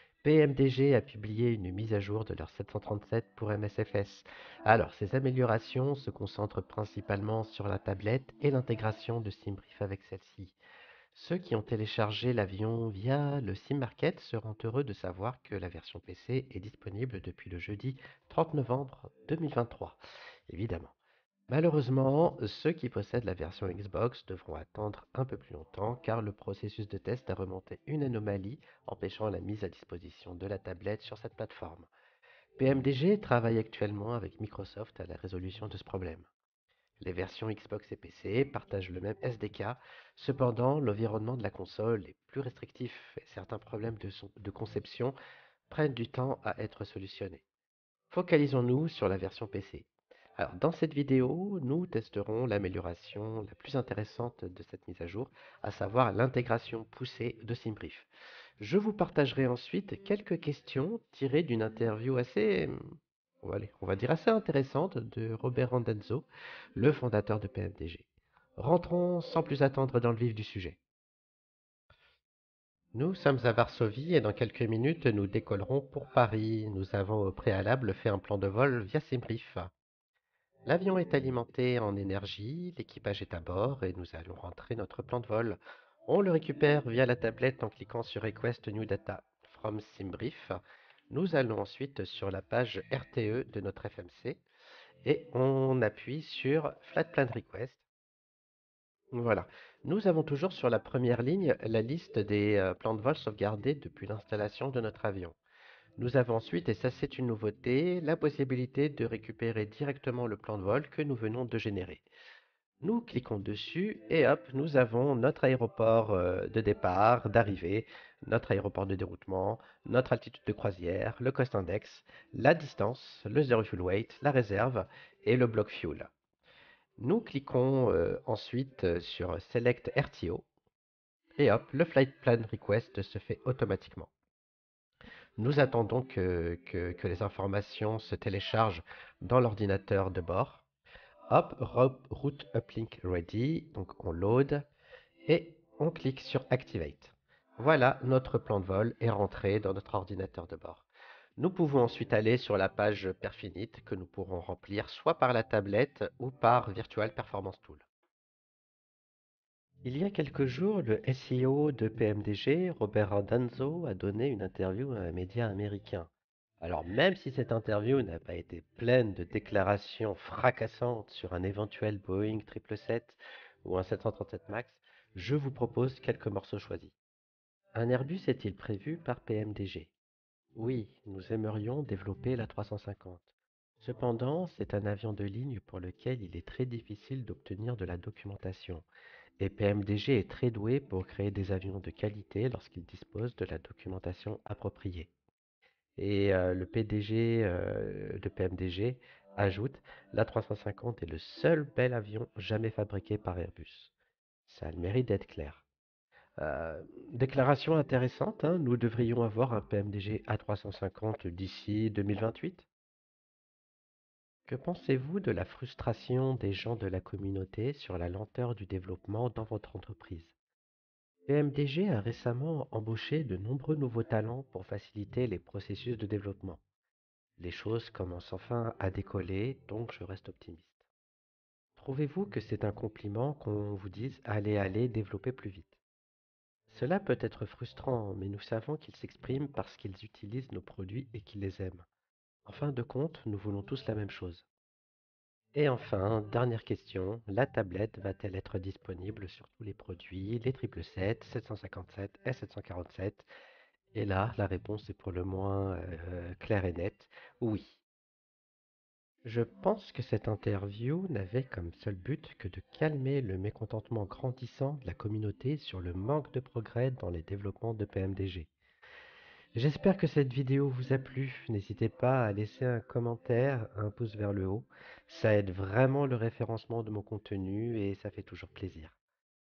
PMDG a publié une mise à jour de leur 737 pour MSFS. Alors, ces améliorations se concentrent principalement sur la tablette et l'intégration de SimBrief avec celle-ci. Ceux qui ont téléchargé l'avion via le SimMarket seront heureux de savoir que la version PC est disponible depuis le jeudi 30 novembre 2023, évidemment. Malheureusement, ceux qui possèdent la version Xbox devront attendre un peu plus longtemps car le processus de test a remonté une anomalie empêchant la mise à disposition de la tablette sur cette plateforme. PMDG travaille actuellement avec Microsoft à la résolution de ce problème. Les versions Xbox et PC partagent le même SDK, cependant l'environnement de la console est plus restrictif et certains problèmes de, conception prennent du temps à être solutionnés. Focalisons-nous sur la version PC. Alors, dans cette vidéo, nous testerons l'amélioration la plus intéressante de cette mise à jour, à savoir l'intégration poussée de SimBrief. Je vous partagerai ensuite quelques questions tirées d'une interview assez, on va dire assez intéressante de Robert Randenzo, le fondateur de PMDG. Rentrons sans plus attendre dans le vif du sujet. Nous sommes à Varsovie et dans quelques minutes nous décollerons pour Paris. Nous avons au préalable fait un plan de vol via SimBrief. L'avion est alimenté en énergie, l'équipage est à bord et nous allons rentrer notre plan de vol. On le récupère via la tablette en cliquant sur Request New Data from SimBrief. Nous allons ensuite sur la page RTE de notre FMC et on appuie sur Flat Plan Request. Voilà. Nous avons toujours sur la première ligne la liste des euh, plans de vol sauvegardés depuis l'installation de notre avion. Nous avons ensuite, et ça c'est une nouveauté, la possibilité de récupérer directement le plan de vol que nous venons de générer. Nous cliquons dessus et hop, nous avons notre aéroport euh, de départ, d'arrivée, notre aéroport de déroutement, notre altitude de croisière, le cost index, la distance, le zero fuel weight, la réserve et le bloc fuel. Nous cliquons euh, ensuite euh, sur Select RTO et hop, le flight plan request se fait automatiquement. Nous attendons que, les informations se téléchargent dans l'ordinateur de bord. Hop, route uplink ready. Donc on load et on clique sur activate. Voilà, notre plan de vol est rentré dans notre ordinateur de bord. Nous pouvons ensuite aller sur la page Perfinite que nous pourrons remplir soit par la tablette ou par Virtual Performance Tool. Il y a quelques jours, le SEO de PMDG, Robert Randanzo, a donné une interview à un média américain. Alors même si cette interview n'a pas été pleine de déclarations fracassantes sur un éventuel Boeing 777 ou un 737 MAX, je vous propose quelques morceaux choisis. Un Airbus est-il prévu par PMDG Oui, nous aimerions développer la 350. Cependant, c'est un avion de ligne pour lequel il est très difficile d'obtenir de la documentation et PMDG est très doué pour créer des avions de qualité lorsqu'il dispose de la documentation appropriée. Et euh, le PDG euh, de PMDG ajoute l'A350 est le seul bel avion jamais fabriqué par Airbus. Ça a le mérite d'être clair. Euh, déclaration intéressante, hein, nous devrions avoir un PMDG A350 d'ici 2028 que pensez-vous de la frustration des gens de la communauté sur la lenteur du développement dans votre entreprise? PMDG a récemment embauché de nombreux nouveaux talents pour faciliter les processus de développement. Les choses commencent enfin à décoller, donc je reste optimiste. Trouvez-vous que c'est un compliment qu'on vous dise allez, allez, développer plus vite Cela peut être frustrant, mais nous savons qu'ils s'expriment parce qu'ils utilisent nos produits et qu'ils les aiment. En fin de compte, nous voulons tous la même chose. Et enfin, dernière question, la tablette va-t-elle être disponible sur tous les produits, les 777, 757 et 747 Et là, la réponse est pour le moins euh, claire et nette, oui. Je pense que cette interview n'avait comme seul but que de calmer le mécontentement grandissant de la communauté sur le manque de progrès dans les développements de PMDG. J'espère que cette vidéo vous a plu. N'hésitez pas à laisser un commentaire, un pouce vers le haut. Ça aide vraiment le référencement de mon contenu et ça fait toujours plaisir.